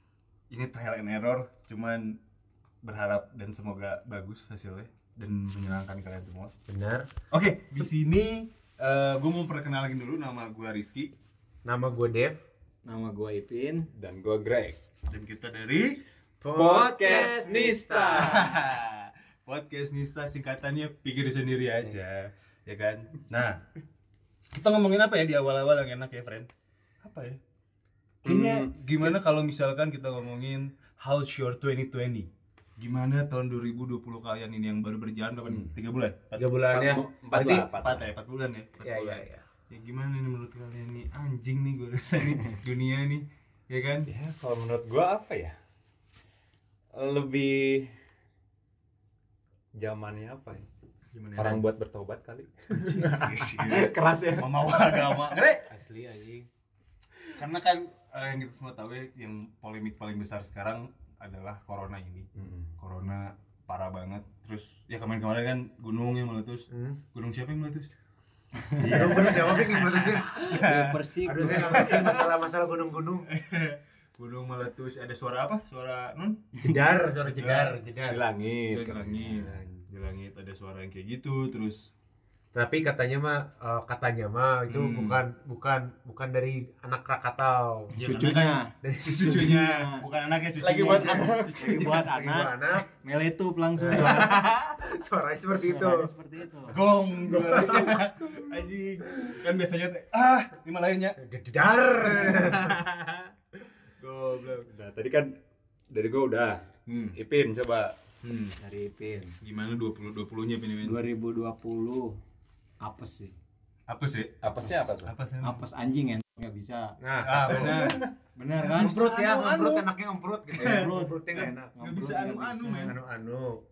ini trial and error cuman berharap dan semoga bagus hasilnya dan menyenangkan kalian semua Benar. oke di sini gue mau perkenalkan dulu nama gue Rizky Nama gue Dev. Nama gue Ipin. dan gue Greg dan kita dari Podcast Nista. podcast Nista singkatannya pikir sendiri aja ya kan nah kita ngomongin apa ya di awal-awal yang enak ya friend apa ya Hmm, kayaknya gimana kalau misalkan kita ngomongin how's your 2020 gimana tahun 2020 kalian ini yang baru berjalan berapa nih? tiga bulan Hmm. empat, Tiga bulan ya. empat Berarti- lah empat empat ya empat bulan ya empat Ya ya bulan. ya. Ya, gimana nih menurut kalian nih anjing nih gue rasa nih dunia nih ya kan ya kalau menurut gue apa ya lebih zamannya apa ya gimana ya? orang buat bertobat kali Keras ya. memawa agama Ngeri. asli anjing karena kan eh, yang kita semua tahu ya yang polemik paling besar sekarang adalah corona ini corona parah banget terus ya kemarin-kemarin kan gunung yang meletus Hmm. gunung siapa yang meletus Iya. Gunung gunung siapa sih yang ngurusin? Persik. Aduh saya nggak ngerti masalah-masalah gunung-gunung. gunung meletus ada suara apa suara nun Jedar, suara jedar, di jedar. langit di langit di langit ada suara yang kayak gitu terus Tapi katanya mah eh, katanya mah itu Hmm. bukan bukan bukan dari anak Krakatau. ya, Iya, Cucunya. karena kan- cucunya bukan anaknya cucunya Lagi buat anak anak. Lagi buat Dari anak. anak. Meletup langsung. Suaranya seperti itu. Suaranya Seperti itu. gong anjing kan biasanya teh, ah ini malahnya Jedar. goblok Udah, tadi kan dari gue udah hmm. Ipin coba hmm. Dari Ipin. gimana 20 20 nya Pin, Pin? 2020 apes sih. apa sih apa sih apa tuh apa sih Apes anjing ya nggak bisa. Nah, ah satu. benar Bener kan? Ngemprut ya, Anu, ngemprut anu. anaknya ngemprut gitu. Ngemprut. Ngemprutnya nggak enak. Nggak bisa Ngobrol anu-anu, nggak bisa. men. Anu-anu.